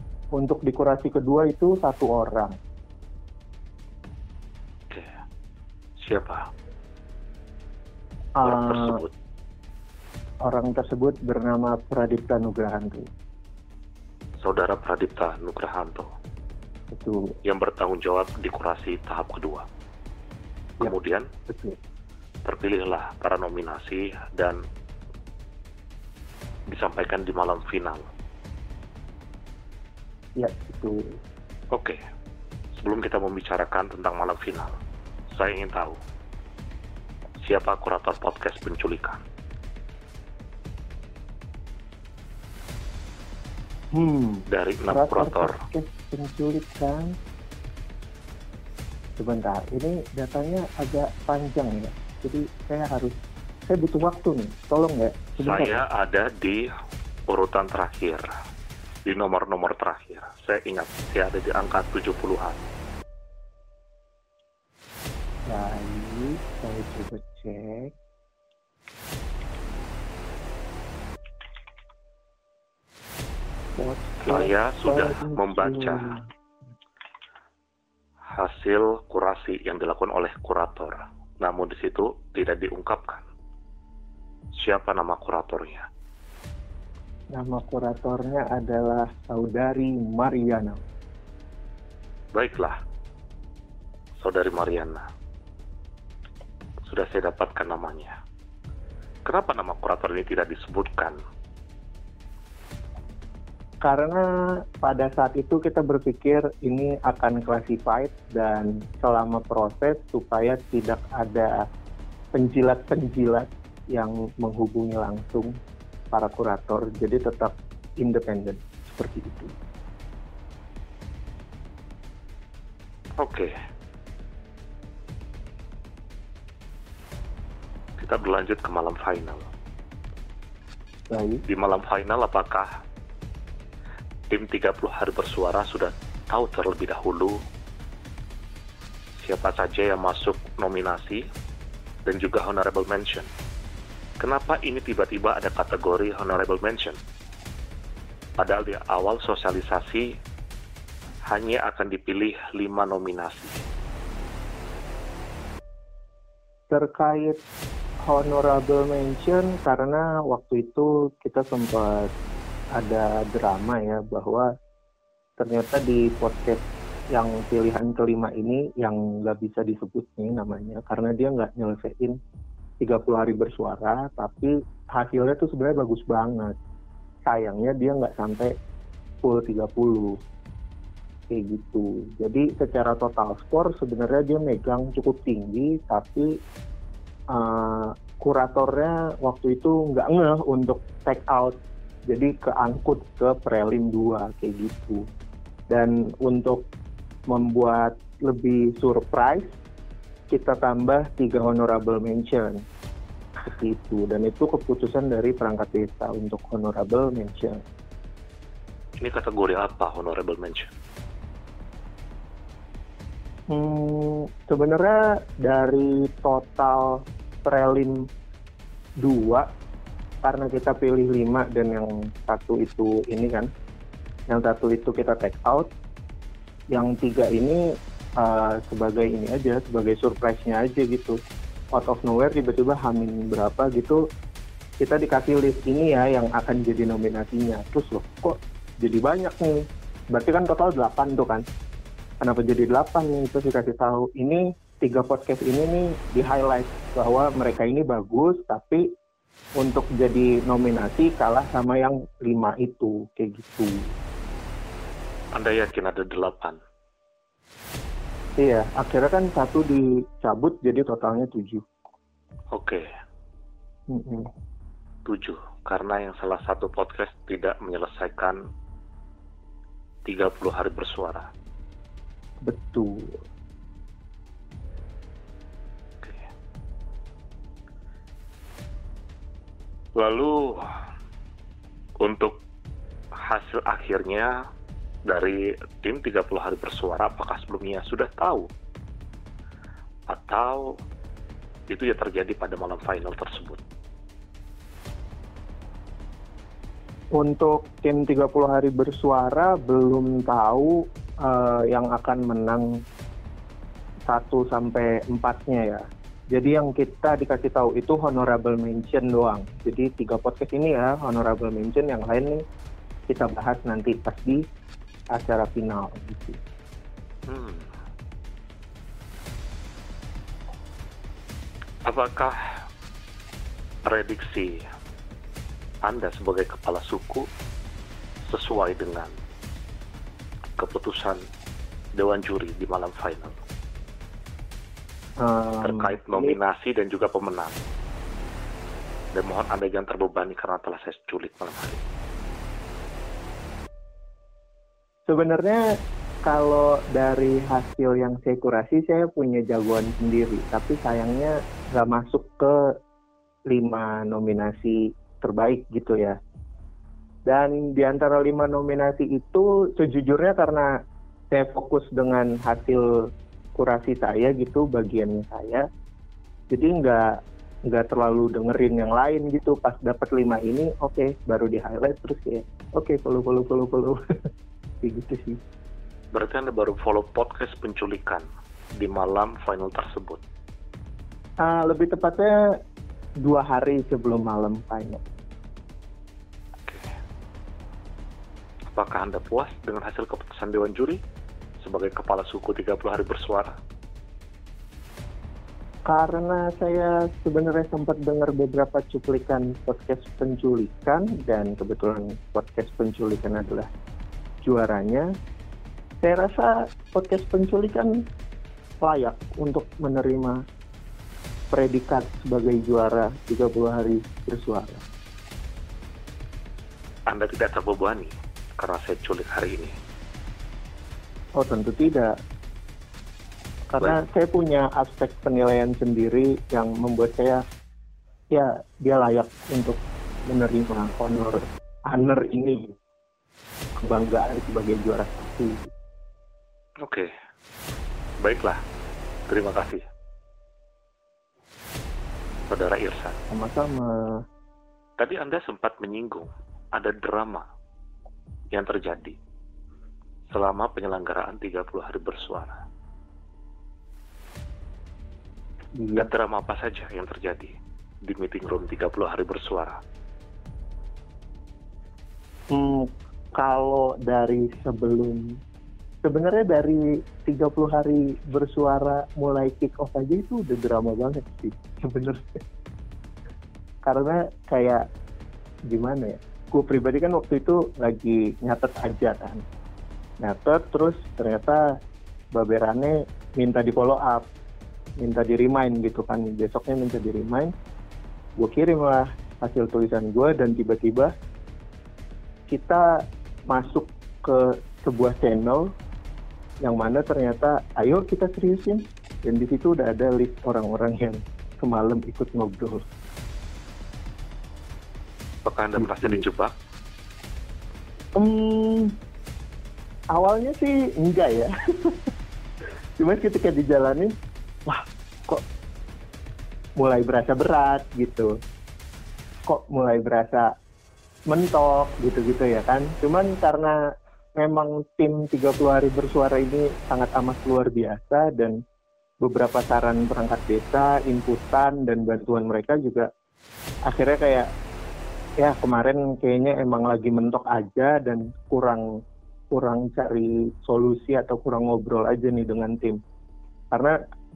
Untuk di kurasi kedua itu satu orang. Siapa? Orang uh, tersebut. Orang tersebut bernama Pradipta Nugrahanto. Saudara Pradipta Nugrahanto. Betul. Yang bertanggung jawab di kurasi tahap kedua. Ya, Kemudian betul. terpilihlah para nominasi dan disampaikan di malam final Ya, itu. Oke. Sebelum kita membicarakan tentang malam final, saya ingin tahu siapa kurator podcast penculikan. Hmm, dari enam kurator. Podcast penculikan. Sebentar, ini datanya agak panjang ya. Jadi saya harus saya butuh waktu nih. Tolong ya. Sebentar. Saya ada di urutan terakhir di nomor-nomor terakhir. Saya ingat, saya ada di angka 70-an. Baik, saya coba cek. Saya sudah membaca hasil kurasi yang dilakukan oleh kurator. Namun di situ tidak diungkapkan siapa nama kuratornya. Nama kuratornya adalah Saudari Mariana. Baiklah, Saudari Mariana. Sudah saya dapatkan namanya. Kenapa nama kurator ini tidak disebutkan? Karena pada saat itu kita berpikir ini akan classified dan selama proses supaya tidak ada penjilat-penjilat yang menghubungi langsung para kurator jadi tetap independen seperti itu. Oke. Kita berlanjut ke malam final. Baik. Di malam final apakah tim 30 hari bersuara sudah tahu terlebih dahulu siapa saja yang masuk nominasi dan juga honorable mention? Kenapa ini tiba-tiba ada kategori honorable mention? Padahal di awal sosialisasi hanya akan dipilih lima nominasi. Terkait honorable mention karena waktu itu kita sempat ada drama ya bahwa ternyata di podcast yang pilihan kelima ini yang nggak bisa disebut nih namanya karena dia nggak nyelesain 30 hari bersuara tapi hasilnya tuh sebenarnya bagus banget. Sayangnya dia nggak sampai full 30 kayak gitu. Jadi secara total skor sebenarnya dia megang cukup tinggi tapi uh, kuratornya waktu itu nggak ngeh untuk take out jadi keangkut ke prelim 2 kayak gitu dan untuk membuat lebih surprise kita tambah tiga honorable mention seperti itu dan itu keputusan dari perangkat desa untuk honorable mention. Ini kategori apa honorable mention? Hmm, sebenarnya dari total prelim dua karena kita pilih lima dan yang satu itu ini kan, yang satu itu kita take out, yang tiga ini uh, sebagai ini aja, sebagai surprise-nya aja gitu. Out of nowhere tiba-tiba hamin berapa gitu, kita dikasih list ini ya yang akan jadi nominasinya. Terus loh, kok jadi banyak nih? Berarti kan total 8 tuh kan. Kenapa jadi 8 nih? Terus dikasih tahu, ini tiga podcast ini nih di highlight bahwa mereka ini bagus tapi untuk jadi nominasi kalah sama yang lima itu kayak gitu. Anda yakin ada delapan? Iya, akhirnya kan satu dicabut jadi totalnya tujuh. Oke. Mm-mm. Tujuh. Karena yang salah satu podcast tidak menyelesaikan 30 hari bersuara. Betul. Lalu untuk hasil akhirnya dari tim 30 hari bersuara apakah sebelumnya sudah tahu atau itu ya terjadi pada malam final tersebut. Untuk tim 30 hari bersuara belum tahu eh, yang akan menang 1 sampai 4-nya ya. Jadi yang kita dikasih tahu itu honorable mention doang. Jadi tiga podcast ini ya honorable mention, yang lain nih kita bahas nanti pas di acara final gitu. Hmm. Apakah prediksi Anda sebagai kepala suku sesuai dengan keputusan Dewan Juri di malam final Um, terkait ini- nominasi dan juga pemenang? Dan mohon Anda jangan terbebani karena telah saya culik malam hari. Sebenarnya kalau dari hasil yang saya kurasi saya punya jagoan sendiri, tapi sayangnya nggak masuk ke lima nominasi terbaik gitu ya. Dan di antara lima nominasi itu sejujurnya karena saya fokus dengan hasil kurasi saya gitu bagiannya saya, jadi nggak nggak terlalu dengerin yang lain gitu. Pas dapat lima ini, oke baru di highlight terus ya, oke follow follow follow follow. Kayak gitu sih. Berarti Anda baru follow podcast penculikan di malam final tersebut. Ah, lebih tepatnya dua hari sebelum malam final. Oke. Apakah Anda puas dengan hasil keputusan Dewan Juri sebagai kepala suku 30 hari bersuara? Karena saya sebenarnya sempat dengar beberapa cuplikan podcast penculikan dan kebetulan podcast penculikan adalah juaranya. Saya rasa podcast penculikan layak untuk menerima predikat sebagai juara 30 hari bersuara. Anda tidak terbebani karena saya culik hari ini. Oh tentu tidak. Karena saya punya aspek penilaian sendiri yang membuat saya ya dia layak untuk menerima honor honor ini kebanggaan sebagai juara satu. Oke. Baiklah. Terima kasih. Saudara Irsan, Sama-sama. tadi Anda sempat menyinggung ada drama yang terjadi selama penyelenggaraan 30 hari bersuara. Dan drama apa saja yang terjadi di meeting room 30 hari bersuara? Hmm, kalau dari sebelum sebenarnya dari 30 hari bersuara mulai kick off aja itu udah drama banget sih sebenarnya. Karena kayak gimana ya? Gue pribadi kan waktu itu lagi nyatet aja kan. Nyatet terus ternyata baberannya minta di follow up, minta di remind gitu kan. Besoknya minta di remind. Gue kirim lah hasil tulisan gue dan tiba-tiba kita masuk ke sebuah channel yang mana ternyata ayo kita seriusin dan di situ udah ada list orang-orang yang semalam ikut ngobrol. Apakah Anda merasa Gitu. dijebak? Hmm, awalnya sih enggak ya. cuman ketika dijalanin wah kok mulai berasa berat gitu kok mulai berasa mentok gitu-gitu ya kan cuman karena memang tim 30 hari bersuara ini sangat amat luar biasa dan beberapa saran perangkat desa, inputan dan bantuan mereka juga akhirnya kayak ya kemarin kayaknya emang lagi mentok aja dan kurang kurang cari solusi atau kurang ngobrol aja nih dengan tim. Karena